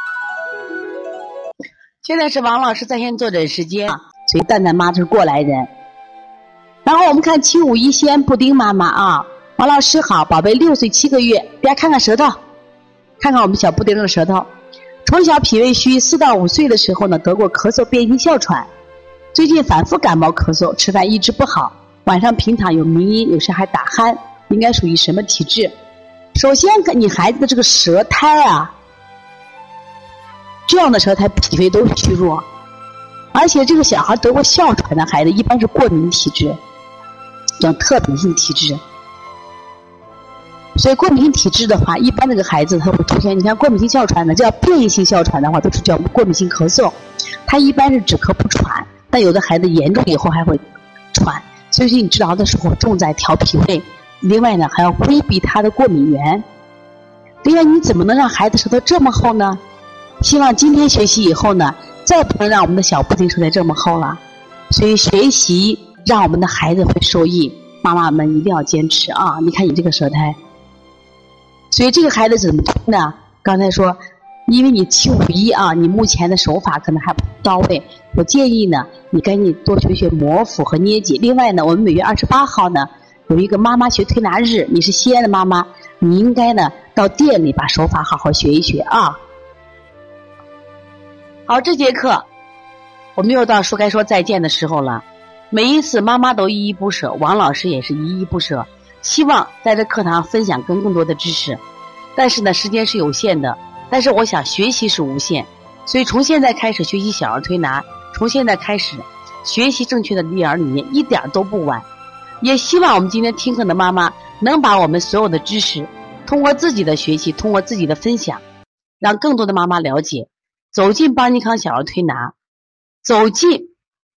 现在是王老师在线坐诊时间，所以蛋蛋妈是过来人。然后我们看七五一仙布丁妈妈啊，王老师好，宝贝六岁七个月，大家看看舌头，看看我们小布丁的舌头。从小脾胃虚，四到五岁的时候呢，得过咳嗽、变性哮喘，最近反复感冒咳嗽，吃饭一直不好，晚上平躺有鸣音，有时还打鼾，应该属于什么体质？首先，你孩子的这个舌苔啊，这样的舌苔脾胃都虚弱，而且这个小孩得过哮喘的孩子一般是过敏体质，叫特敏性体质。所以过敏性体质的话，一般这个孩子他会出现，你看过敏性哮喘的叫变异性哮喘的话，都是叫过敏性咳嗽，他一般是只咳不喘，但有的孩子严重以后还会喘。所以说你治疗的时候重在调脾胃，另外呢还要规避他的过敏源。另外你怎么能让孩子舌头这么厚呢？希望今天学习以后呢，再不能让我们的小布丁舌苔这么厚了。所以学习让我们的孩子会受益，妈妈们一定要坚持啊！你看你这个舌苔。所以这个孩子怎么推呢？刚才说，因为你七五一啊，你目前的手法可能还不到位。我建议呢，你赶紧多学学摩腹和捏脊。另外呢，我们每月二十八号呢有一个妈妈学推拿日，你是西安的妈妈，你应该呢到店里把手法好好学一学啊。好，这节课我们又到说该说再见的时候了。每一次妈妈都依依不舍，王老师也是依依不舍。希望在这课堂分享更更多的知识，但是呢，时间是有限的。但是我想学习是无限，所以从现在开始学习小儿推拿，从现在开始学习正确的育儿理念，一点都不晚。也希望我们今天听课的妈妈能把我们所有的知识，通过自己的学习，通过自己的分享，让更多的妈妈了解，走进邦尼康小儿推拿，走进